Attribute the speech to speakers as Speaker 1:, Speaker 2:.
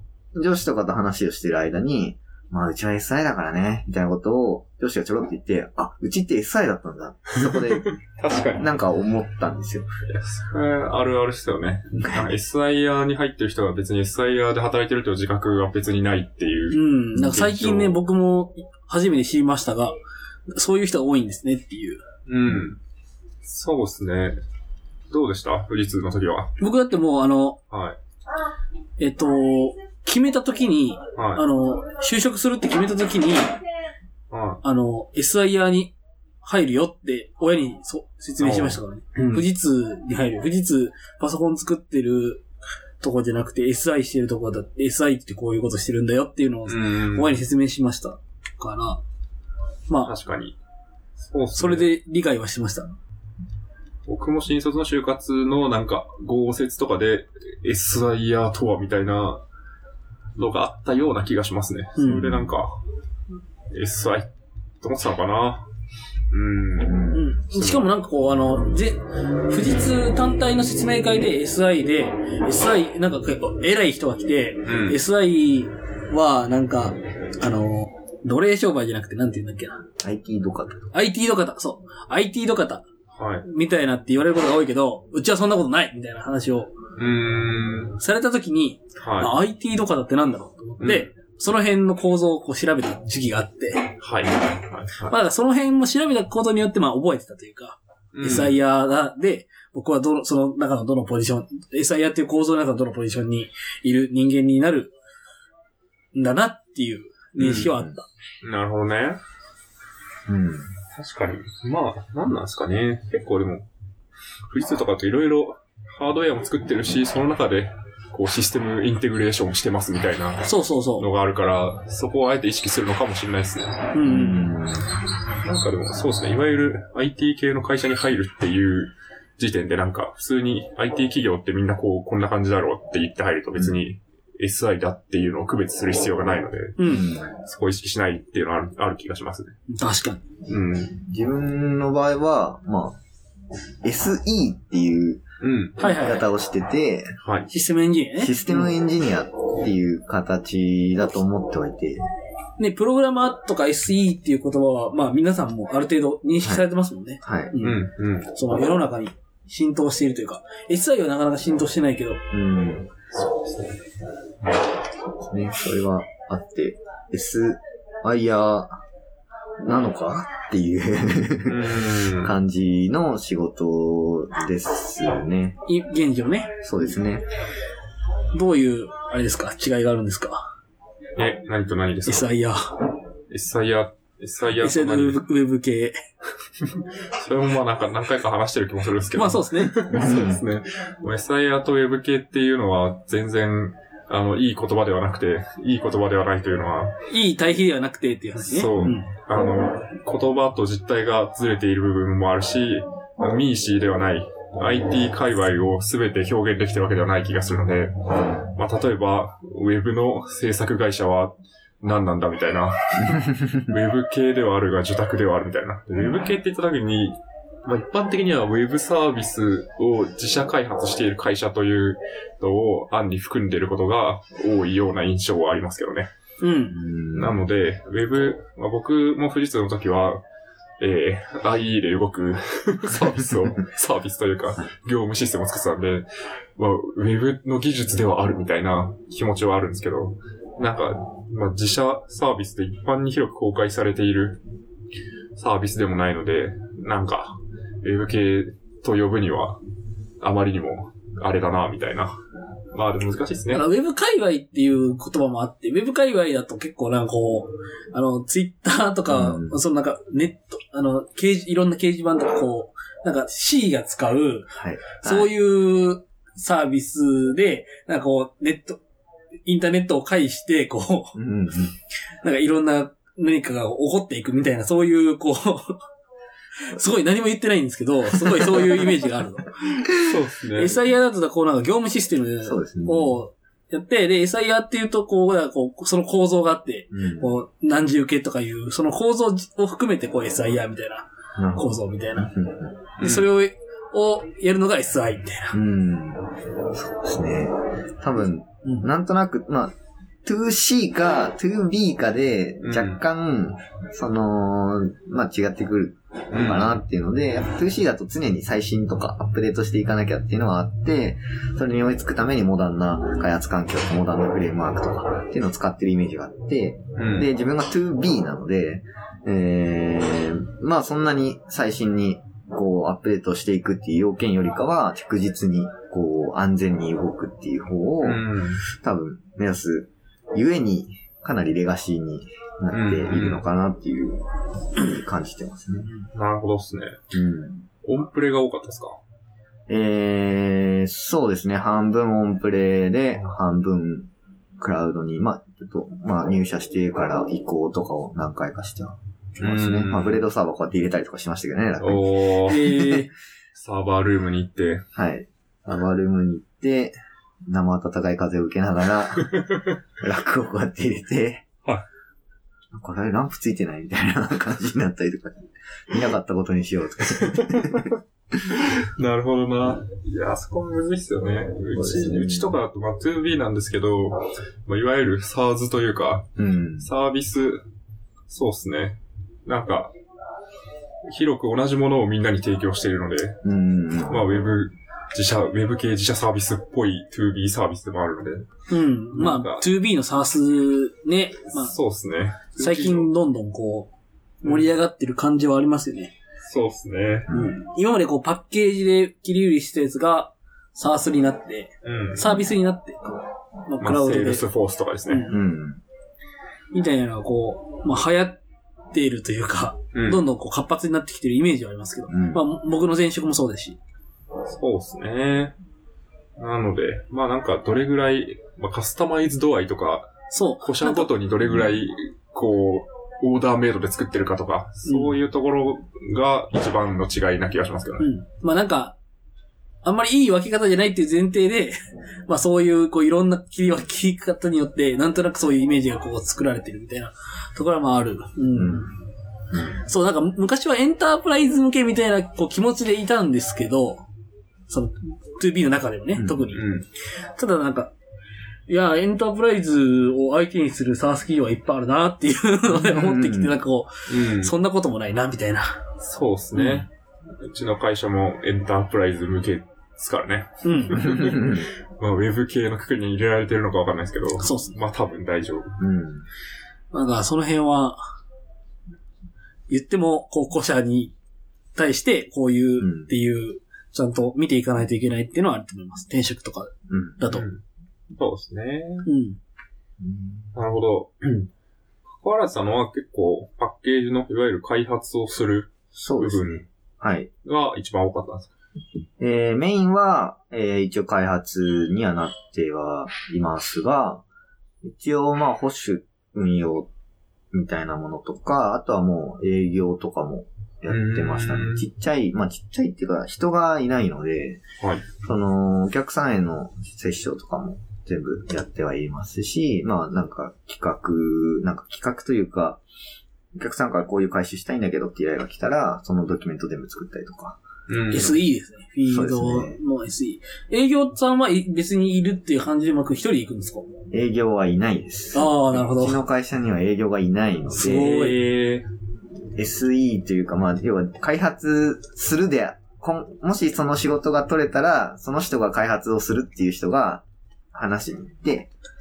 Speaker 1: 上司とかと話をしてる間に、まあ、うちは SI だからね、みたいなことを、上司がちょろって言って、あ、うちって SI だったんだ。そこで、
Speaker 2: 確かに。
Speaker 1: なんか思ったんですよ。
Speaker 2: それあるあるっすよね。なんか SIR に入ってる人が別に SIR で働いてるという自覚が別にないっていう
Speaker 3: ん。
Speaker 2: う。
Speaker 3: なんか最近ね、
Speaker 2: 現象
Speaker 3: 僕も初めて知りましたが、そういう人が多いんですねっていう。
Speaker 2: うん。そうっすね。どうでした富士通の時は。
Speaker 3: 僕だってもう、あの、
Speaker 2: はい。
Speaker 3: えっと、決めた時に、
Speaker 2: は
Speaker 3: あの、就職するって決めた時に、
Speaker 2: い。は
Speaker 3: あの、SIR に入るよって、親にそう説明しましたからね。
Speaker 4: うん
Speaker 3: 富士通に入る。富士通、パソコン作ってるとこじゃなくて、SI してるとこだって、SI ってこういうことしてるんだよっていうのを
Speaker 2: い。、うん。
Speaker 3: 親に説明しましたから、まあ、
Speaker 2: 確かに。そうっすね
Speaker 3: それで理解はしてました。
Speaker 2: 僕も新卒の就活のなんか、合説とかで、SIR とはみたいなのがあったような気がしますね。
Speaker 3: うん
Speaker 2: それでなんか、SI と思ってたのかなうん。
Speaker 3: うん。しかもなんかこう、あの、ぜ、富士通単体の説明会で SI で、SI、なんか結構偉い人が来て、
Speaker 2: うん。
Speaker 3: SI はなんか、あの、奴隷商売じゃなくてなんて言うんだっけな。
Speaker 1: IT とかと
Speaker 3: IT 土方、そう。IT 土方、
Speaker 2: はい。
Speaker 3: みたいなって言われることが多いけど、うちはそんなことないみたいな話を
Speaker 2: うーん。
Speaker 3: された時に、
Speaker 2: は
Speaker 3: あ IT 土方ってなんだろうと思って、その辺の構造をこう調べた時期があって、
Speaker 2: い。はい。はい。
Speaker 3: まあ、だからその辺も調べたことによって、まあ、覚えてたというか、
Speaker 2: うん
Speaker 3: エサイヤーで、僕はどの、その中のどのポジション、エサイヤーっていう構造の中のどのポジションにいる人間になるんだなっていう認識はあった。
Speaker 2: なるほどね。
Speaker 1: うん。
Speaker 2: 確かに。まあ、なんなんですかね。結構でも、富士通とかといろいろハードウェアも作ってるし、その中で、こうシステムインテグレーションしてますみたいな
Speaker 3: そうそうそ
Speaker 2: のがあるから、そこをあえて意識するのかもしれないですね。な
Speaker 3: う。うん。
Speaker 2: んかでも、そうですね。いわゆる IT 系の会社に入るっていう時点でなんか、普通に IT 企業ってみんなこう、こんな感じだろうって言って入ると別に SI だっていうのを区別する必要がないので、
Speaker 3: うん。
Speaker 2: そこを意識しないっていうのはあるある気がしますね。
Speaker 3: 確かに。
Speaker 2: うん。
Speaker 1: 自分の場合は、まあ、SE っていう
Speaker 2: うん。
Speaker 3: はい
Speaker 1: 言い
Speaker 3: はいは
Speaker 1: 方をしてて、
Speaker 2: はい
Speaker 3: い。。システムエンジニアね。
Speaker 1: システムエンジニアっていう形だと思ってはいて、
Speaker 3: ね、プログラマーとか SE っていう言葉は、まあ、皆さんもある程度認識されてますもんね。
Speaker 1: はい。
Speaker 2: う
Speaker 3: うん。
Speaker 2: ん、うん。
Speaker 3: その世の中に浸透しているというか、SI はなかなか浸透してないけど、
Speaker 1: うん。そうですね。それはあって、SIR なのかっていう
Speaker 2: うん。
Speaker 1: 感じの仕事ですよね。
Speaker 3: い現状ね、
Speaker 1: そうですね。
Speaker 3: どういう、あれですか、違いがあるんですか
Speaker 2: え、何と何ですか
Speaker 3: ?SIR。
Speaker 2: ?SIR、SIR と
Speaker 3: SIR
Speaker 2: 何
Speaker 3: ウェブ系。
Speaker 2: それもまあなんか何回か話してる気もするんですけど。
Speaker 3: まあそうですね。
Speaker 2: そうですね。SIR と Web 系っていうのは全然、あの、いい言葉ではなくて、いい言葉ではないというのは、
Speaker 3: いい対比ではなくてっていう話ね。
Speaker 2: そうんあの、言葉と実態がずれている部分もあるし、ミーシーではない、IT 界隈を全て表現できてるわけではない気がするので、まあ、例えば、ウェブの制作会社は何なんだみたいな。ウェブ系ではあるが、受託ではあるみたいな。ウェブ系って言った時に、まあ、一般的にはウェブサービスを自社開発している会社というのを案に含んでいることが多いような印象はありますけどね。
Speaker 3: うん。
Speaker 2: なので、ウェブ、まあ、僕も富士通の時は、えー、IE で動く サービスを、 サービスというか、業務システムを作ってたんで、まあ、ウェブの技術ではあるみたいな気持ちはあるんですけど、なんか、まあ、自社サービスで一般に広く公開されているサービスでもないので、なんか、ウェブ系と呼ぶには、あまりにも、あれだな、みたいな。まあ、でも難しいです
Speaker 3: だ
Speaker 2: ね
Speaker 3: か。らウェブ界隈っていう言葉もあって、ウェブ界隈だと結構なんかこう、あの、ツイッターとか、
Speaker 1: うん
Speaker 3: そのなんかネット、あの、掲示、いろんな掲示板とかこう、なんか C が使う、
Speaker 1: はい。
Speaker 3: そう
Speaker 1: う。
Speaker 3: いうサービスで、なんかこう、ネット、インターネットを介して、こう、
Speaker 1: うんうん。
Speaker 3: なんかいろんな何かが起こっていくみたいな、そういう、こう、すごい何も言ってないんですけど、すごい そういうイメージがあるの。
Speaker 2: そうですね
Speaker 3: SIR だとこうなんか業務システム
Speaker 1: そうですね。
Speaker 3: を、やって、で、SIR っていうと、こう、なんかこうその構造があって、
Speaker 2: うん。
Speaker 3: こう、何時受けとかいう、その構造を含めて、こう、SIR みたいな
Speaker 1: なるほど。
Speaker 3: 構造みたいな。
Speaker 2: うん
Speaker 3: でそれを、をやるのが SI みたいな。
Speaker 1: うん。そうですね。多分、
Speaker 3: うん
Speaker 1: なんとなく、まあ、2C か 2B かで
Speaker 2: うん
Speaker 1: 若干、その、まあ違ってくる
Speaker 2: う
Speaker 1: か
Speaker 2: ん
Speaker 1: なっていうので、やっぱ 2C だと常に最新とかアップデートしていかなきゃっていうのはあって、それに追いつくためにモダンな開発環境とモダンなフレームワークとかっていうのを使ってるイメージがあって、
Speaker 2: うん
Speaker 1: で、自分が 2B なので、えー、まあそんなに最新にこうアップデートしていくっていう要件よりかは、着実にこう安全に動くっていう方を
Speaker 2: うん。
Speaker 1: 多分目指すゆえに、かなりレガシーになっているのかなっていうふうに感じてますね。
Speaker 2: なるほどっすね。
Speaker 1: うん。
Speaker 2: オンプレが多かったですか
Speaker 1: えー、そうですね。半分オンプレで、半分クラウドに、まあ、ちょっと、まあ、入社してから移行とかを何回かしてますね。
Speaker 2: うん
Speaker 1: まあ、ブレードサーバーこうやって入れたりとかしましたけどね、楽に。
Speaker 2: おー、
Speaker 3: ええ
Speaker 2: サーバールームに行って、
Speaker 1: はい。サーバールームに行って、生暖かい風を受けな がら、ラックをこうやって入れて、
Speaker 2: は
Speaker 1: なんかあれランプついてないみたいな感じになったりとか、見なかったことにしようとか。
Speaker 2: なるほどな。いや、そこもむずいっすよね。う
Speaker 1: そうです
Speaker 2: ち、
Speaker 1: ね
Speaker 2: うちとかだと、まあ、2B なんですけど、まあ、いわゆる SARS というか、
Speaker 1: うん。
Speaker 2: サービス、そうっすね。なんか、広く同じものをみんなに提供しているので、
Speaker 1: うん。
Speaker 2: まあ、ウェブ、自社、ウェブ系自社サービスっぽい 2B サービスでもあるので、
Speaker 3: うん。ま
Speaker 2: なん
Speaker 3: あ、
Speaker 2: か
Speaker 3: 2B の SARS ね、まあ、
Speaker 2: そうっすね。
Speaker 3: 最近どんどんこう、盛り上がってる感じはありますよね。
Speaker 2: そうっすね。
Speaker 1: うん
Speaker 3: 今までこう、パッケージで切り売りしたやつが、SARS になって、
Speaker 2: うん。
Speaker 3: サービスになって、こう、まあ、
Speaker 2: ま
Speaker 3: クラ
Speaker 2: あ、
Speaker 3: ウ
Speaker 2: セ
Speaker 3: ド
Speaker 2: ー
Speaker 3: で
Speaker 2: ル、スフォースとかですね。
Speaker 1: うん。
Speaker 3: みたいなのがこう、まあ、流行っているというか、
Speaker 2: うん。
Speaker 3: どんどんこう、活発になってきてるイメージはありますけど、
Speaker 1: うん
Speaker 3: まあ、僕の前職もそうですし、
Speaker 2: そうですね。なので、まあなんかどれぐらい、まあカスタマイズ度合いとか、
Speaker 3: そう。
Speaker 2: 個社ごとにどれぐらい、こう、オーダーメイドで作ってるかとか、そういうところが一番の違いな気がしますけど
Speaker 3: う
Speaker 2: ね。
Speaker 3: ん。まあなんか、あんまりいい分け方じゃないっていう前提で、 まあそういう、こういろんな切り分け方によって、なんとなくそういうイメージがこう作られてるみたいなところもある。う。
Speaker 1: うんん。
Speaker 3: そう、なんか昔はエンタープライズ向けみたいなこう気持ちでいたんですけど、その 2B の中でもね
Speaker 1: う、ん
Speaker 3: 特に。
Speaker 2: うん。
Speaker 3: ただなんか、いや、エンタープライズを相手にするサース企業はいっぱいあるなっていうので思ってきて、なんかこ
Speaker 2: う
Speaker 3: う、
Speaker 2: ん、そ
Speaker 3: そんなこともないな、みたいな。
Speaker 2: うですね、うちの会社もエンタープライズ向けですからね。
Speaker 3: うん。
Speaker 1: うん。
Speaker 2: まあウェブ系のくくりに入れられてるのかわかんないですけど、
Speaker 3: そうっすね。
Speaker 2: まあ多分大丈夫。
Speaker 1: うん。
Speaker 3: なんか、その辺は、言っても、こう、古社に対して、こういうっていう、ちゃんと見ていかないといけないっていうのはあると思います。転職とか
Speaker 1: うん。
Speaker 3: だと。
Speaker 2: う
Speaker 3: うん。
Speaker 2: んそうですね。なるほど。小原さんは結構パッケージのいわゆる開発をする
Speaker 1: そう
Speaker 2: 部
Speaker 1: です。
Speaker 2: 分
Speaker 1: はい。
Speaker 2: が一番多かったんですか
Speaker 1: えー、メインは、えー、一応開発にはなってはいますが、一応まあ保守運用みたいなものとか、あとはもう営業とかもやってました
Speaker 2: うーん
Speaker 1: ね。ちっちゃい、まあちっちゃいっていうか人がいないので、
Speaker 2: はい
Speaker 1: そのお客さんへの接触とかも全部やってはいますし、まあなんか企画、なんか企画というか、お客さんからこういう回収したいんだけどって依頼が来たら、そのドキュメント全部作ったりとか。
Speaker 2: う
Speaker 3: SE ですね。フィールド
Speaker 1: そうで
Speaker 3: の SE。営業さんはい別にいるっていう感じでうまく一人で行くんですか
Speaker 1: 営業はいないです。
Speaker 3: ああ、なるほ
Speaker 1: うち
Speaker 3: ど。
Speaker 1: の会社には営業がいないの
Speaker 3: す
Speaker 1: で、
Speaker 3: ごい
Speaker 2: え
Speaker 1: SE というか、まあ、要は開発するで、こんもしその仕事が取れたら、その人が開発をするっていう人が話しに行って、